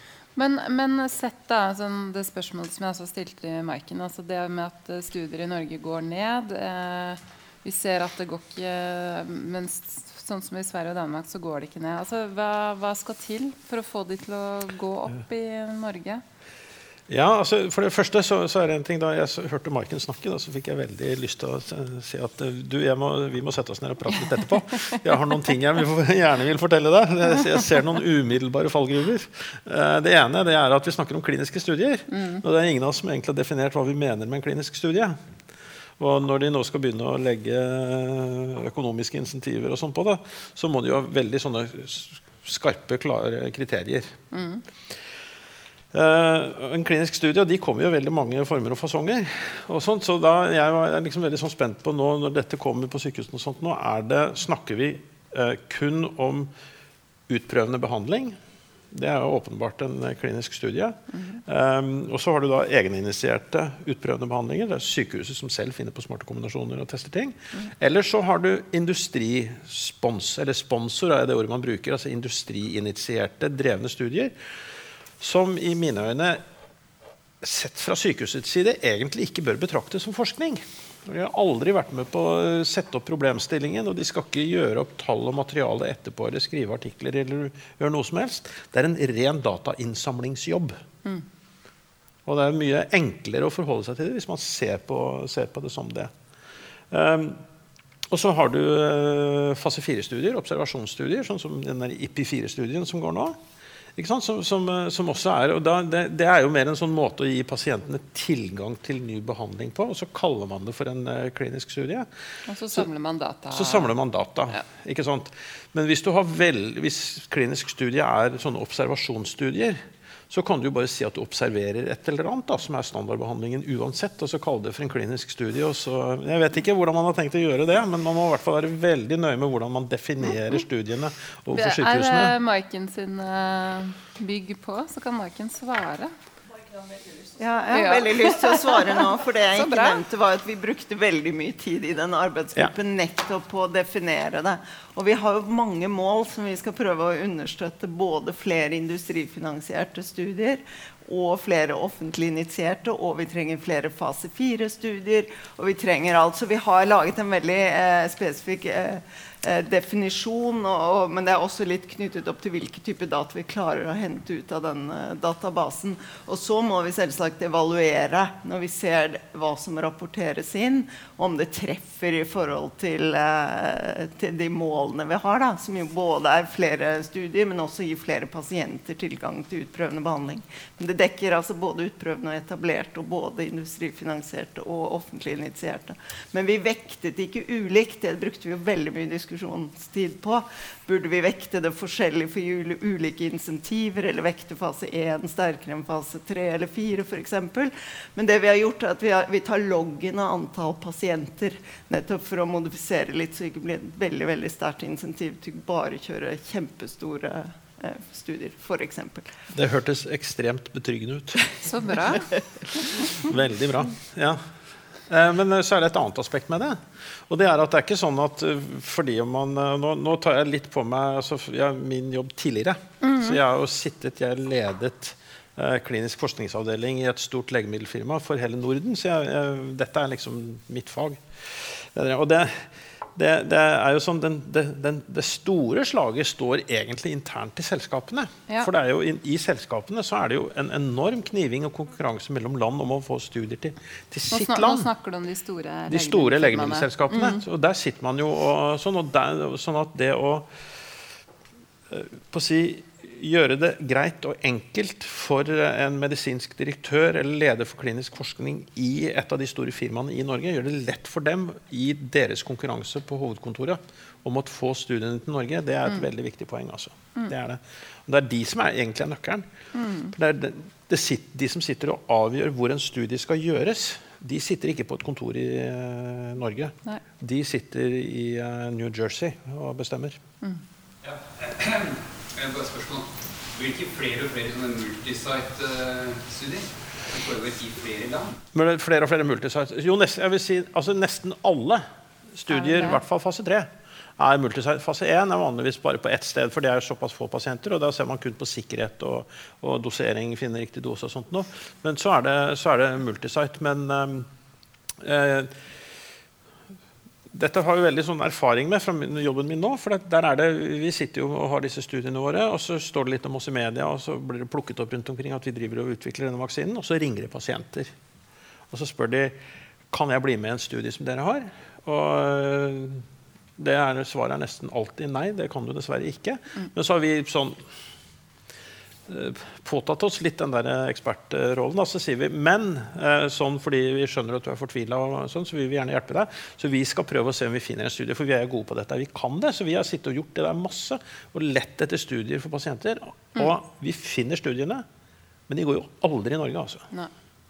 Men, men sett da sånn det spørsmålet som jeg også stilte i Maiken. Altså det med at eh, studier i Norge går ned. Eh, vi ser at det går ikke Mens sånn som i Sverige og Danmark, så går det ikke ned. Altså, hva, hva skal til for å få de til å gå opp i Norge? Ja, altså For det første så, så er det en ting Da jeg hørte Maiken snakke, da, så fikk jeg veldig lyst til å si at eh, du, må, vi må sette oss ned og prate litt etterpå. Jeg har noen ting jeg vil, gjerne vil fortelle deg. Jeg, ser noen umiddelbare fallgruver. Eh, Det ene det er at vi snakker om kliniske studier. Og det er ingen av oss som egentlig har definert hva vi mener med en klinisk studie. Og når de nå skal begynne å legge økonomiske insentiver og sånn på det, så må de jo ha veldig sånne skarpe, klare kriterier. Eh, en klinisk studie, og De kommer jo veldig mange former og fasonger. Og sånt, så da Jeg var liksom veldig sånn spent på nå når dette kommer på sykehusene, og sånt, nå er det, snakker vi uh, kun om utprøvende behandling. Det er jo åpenbart en eh, klinisk studie. Um, og så har du da egeninitierte utprøvende behandlinger. Det er sykehuset som selv finner på smarte kombinasjoner og tester ting. Eller så har du industrispons, eller sponsor er det ordet man bruker. Altså industriinitierte, drevne studier som i mine øyne sett fra sykehusets side egentlig ikke bør betraktes som forskning. De har aldri vært med på å sette opp problemstillingen, og de skal ikke gjøre opp tall og materiale etterpå eller skrive artikler eller gjøre noe som helst. Det er en ren datainnsamlingsjobb. Og det er mye enklere å forholde seg til det hvis man ser på, ser på det som det. Um, og så har du uh, fase 4-studier, observasjonsstudier, sånn som den IPI4-studien som går nå. Som, som, som, også er, og da, det, det, er jo mer en sånn måte å gi pasientene tilgang til ny behandling på. Og så kaller man det for en uh, klinisk studie. Og så samler man data. Så, så samler man data, ja. ikke sant? Men hvis, vel, hvis klinisk studie er sånne observasjonsstudier, så kan du bare si at du observerer et eller annet da, som er standardbehandlingen uansett, og så kalle det for en klinisk studie. Så, jeg vet ikke hvordan man har tenkt å gjøre det, men man må i hvert fall være veldig nøye med hvordan man definerer studiene overfor sykehusene. Er Maiken sin uh, bygg på, så kan Maiken svare. Ja, jeg har veldig lyst til å svare nå. For det jeg ikke nevnte var at Vi brukte veldig mye tid i den arbeidsgruppen nettopp på å definere det. Og vi har jo mange mål som vi skal prøve å understøtte. Både flere industrifinansierte studier og flere offentlig initierte. Og vi trenger flere fase fire-studier. Og vi trenger alt. Så vi har laget en veldig eh, spesifikk eh, eh, definisjon, og, og, men det er også litt knyttet opp til hvilke type data vi klarer å hente ut av den eh, databasen. Og så må vi selvsagt evaluere når vi ser hva som rapporteres inn, om det treffer i forhold til, eh, til de målene vi har, da, som jo både er flere studier, men også gir flere pasienter tilgang til utprøvende behandling. Men det dekker altså både utprøvende og etablerte, og både industrifinansierte og offentlig initierte. Men vi vektet ikke ulikt. Det brukte vi jo veldig mye diskusjon diskusjonstid på. Burde vi vekte det forskjellig for ulike insentiver, eller vekte fase 1 sterkere enn fase 3 eller 4 f.eks.? Men det vi har gjort, er at vi, har, vi tar loggen av antall pasienter nettopp for å modifisere litt, så det ikke blir et veldig veldig sterkt insentiv til bare å kjøre kjempestore eh, studier, f.eks. Det hørtes ekstremt betryggende ut. Så bra. Veldig bra. Ja. Eh, men så er det et annet aspekt med det. Og det er at det er ikke sånn at fordi fordi man eh, Nå, nå tar jeg litt på meg altså, ja, min jobb tidligere. Mm. Så jeg har jo sittet Jeg ledet eh, klinisk forskningsavdeling i et stort legemiddelfirma for hele Norden. Så jeg, jeg, dette er liksom mitt fag. Og det, det, det, er jo sånn, den, den, det store slaget står egentlig internt i selskapene. Ja. For er in, i selskapene så er det jo en enorm kniving og konkurranse mellom land om å få studier til, til sitt nå land. Nå snakker du om de store, de store legemiddelselskapene. Mm. Og der sitter man jo og, sånn, og der, sånn at det å eh, på å si gjøre det greit og enkelt for en medisinsk direktør eller leder for klinisk forskning i et av de store firmaene i Norge. Gjøre det lett for dem i deres konkurranse på hovedkontoret om å få studiene til Norge. Det er et mm. veldig viktig poeng. Altså. Mm. Det, er det. Og det er de som er egentlig er nøkkelen. Mm. Det er de, de som sitter og avgjør hvor en studie skal gjøres. De sitter ikke på et kontor i uh, Norge. Nei. De sitter i uh, New Jersey og bestemmer. Mm. Ja. Jeg bare spørsmål. Blir det ikke flere og flere sånne multisite-studier? som foregår i flere land? Men flere og flere multisite. Jo, nesten, jeg vil si, altså nesten alle studier, i hvert fall fase 3, er multisite. Fase 1 er vanligvis bare på ett sted, for det er såpass få pasienter. og Da ser man kun på sikkerhet og, og dosering, finne riktig dose og sånt noe. Men så er det, så er det multisite. Men øh, eh, dette har vi veldig sånn erfaring med fra jobben min nå. for der er det, Vi sitter jo og har disse studiene våre, og så står det litt om oss i media, og så blir det plukket opp rundt omkring at vi driver og utvikler denne vaksinen, og så ringer det pasienter. Og så spør de kan jeg bli med i en studie som dere har. Og det er, svaret er nesten alltid nei. Det kan du dessverre ikke. Mm. Men så har vi sånn påtatt oss litt den der ekspertrollen. Så sier vi men eh, sånn fordi vi skjønner at du er fortvila, sånn, så vil vi gjerne hjelpe deg. Så vi skal prøve å se om vi finner en studie, for vi er gode på dette. Vi kan det, så vi har sittet og gjort det der masse og lett etter studier for pasienter. Mm. Og vi finner studiene, men de går jo aldri i Norge, altså.